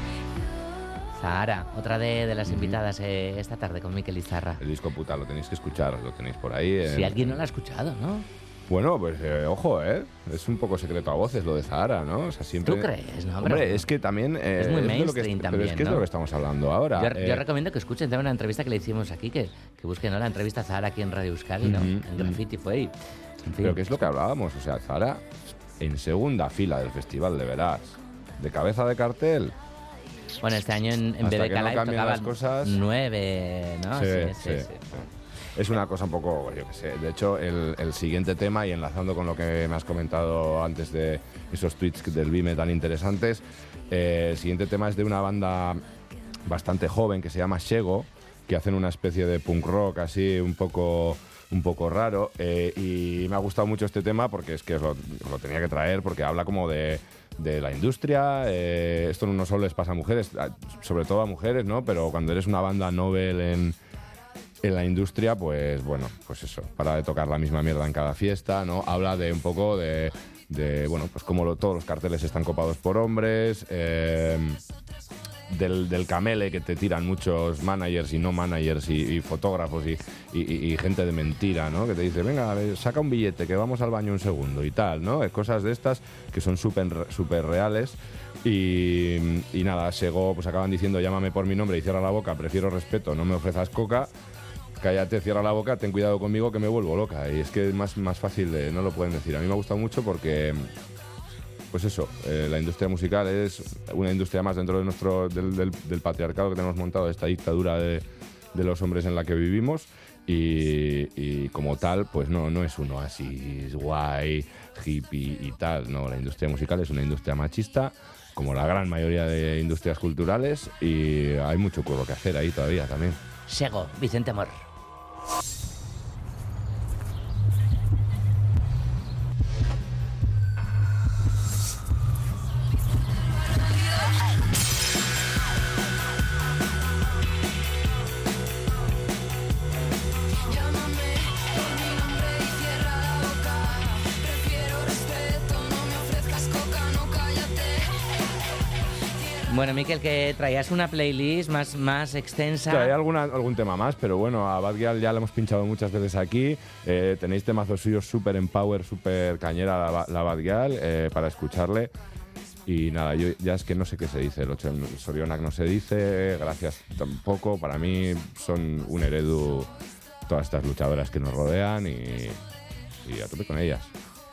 otra de, de las invitadas eh, esta tarde con Miquel Izarra. El disco puta lo tenéis que escuchar, lo tenéis por ahí. Si en- alguien no lo ha escuchado, ¿no? Bueno, pues eh, ojo, ¿eh? Es un poco secreto a voces lo de Zahara, ¿no? O sea, siempre... ¿Tú crees, no? Hombre, Pero- es que también... eh, Es muy de lo que mainstream Pero también, es que es de ¿no? lo que estamos hablando ahora. Yo, eh, yo recomiendo que escuchen también una entrevista que le hicimos aquí, que, que busquen ¿no? la entrevista a Zahara aquí en Radio Euskadi, ¿no? Ujú, En Graffiti fue y... en fin. Pero que es lo que hablábamos, o sea, Zara en segunda fila del Festival de Verás, de cabeza de cartel. Bueno, este año en, en BBK no Live cambien tocaban las cosas. nueve, ¿no? Sí, Sí, sí. Es una cosa un poco, yo qué sé. De hecho, el, el siguiente tema, y enlazando con lo que me has comentado antes de esos tweets del Vime tan interesantes, eh, el siguiente tema es de una banda bastante joven que se llama Shego, que hacen una especie de punk rock así un poco un poco raro eh, y me ha gustado mucho este tema porque es que lo, lo tenía que traer porque habla como de, de la industria eh, esto no solo les pasa a mujeres sobre todo a mujeres no pero cuando eres una banda novel en en la industria, pues bueno, pues eso, para de tocar la misma mierda en cada fiesta, ¿no? Habla de un poco de, de, bueno, pues como lo- todos los carteles están copados por hombres, eh, del, del camele que te tiran muchos managers y no managers y, fotógrafos y, y- gente de mentira, ¿no? Que te dice, venga, saca un billete que vamos al baño un segundo y tal, ¿no? Cosas de estas que son súper súper reales. Y, nada, Sego, pues acaban diciendo, llámame por mi nombre y cierra la boca, prefiero respeto, no me ofrezas coca. Cállate, cierra la boca, ten cuidado conmigo que me vuelvo loca. Y es que es más, más fácil, de, no lo pueden decir. A mí me ha gustado mucho porque, pues eso, eh, la industria musical es una industria más dentro de nuestro, del, patriarcado que tenemos montado, esta dictadura de, de los hombres en la que vivimos. Y, y como tal, pues no, no es uno así guay, hippie y tal. No, la industria musical es una industria machista, como la gran mayoría de industrias culturales, y hay mucho curro que hacer ahí todavía también. Sego, Vicente Amor. you Miquel, que traías una playlist más, más extensa. Hay alguna, algún tema más, pero bueno, a Bad Gyal ya lo hemos pinchado muchas veces aquí. Eh, tenéis temazos suyos súper en power, súper cañera la, la Bad Gyal, eh, para escucharle. Y nada, yo ya es que no sé qué se dice. El ocho en Sorionak no se dice, gracias tampoco. Para mí son un heredo todas estas luchadoras que nos rodean y, y a tope con ellas.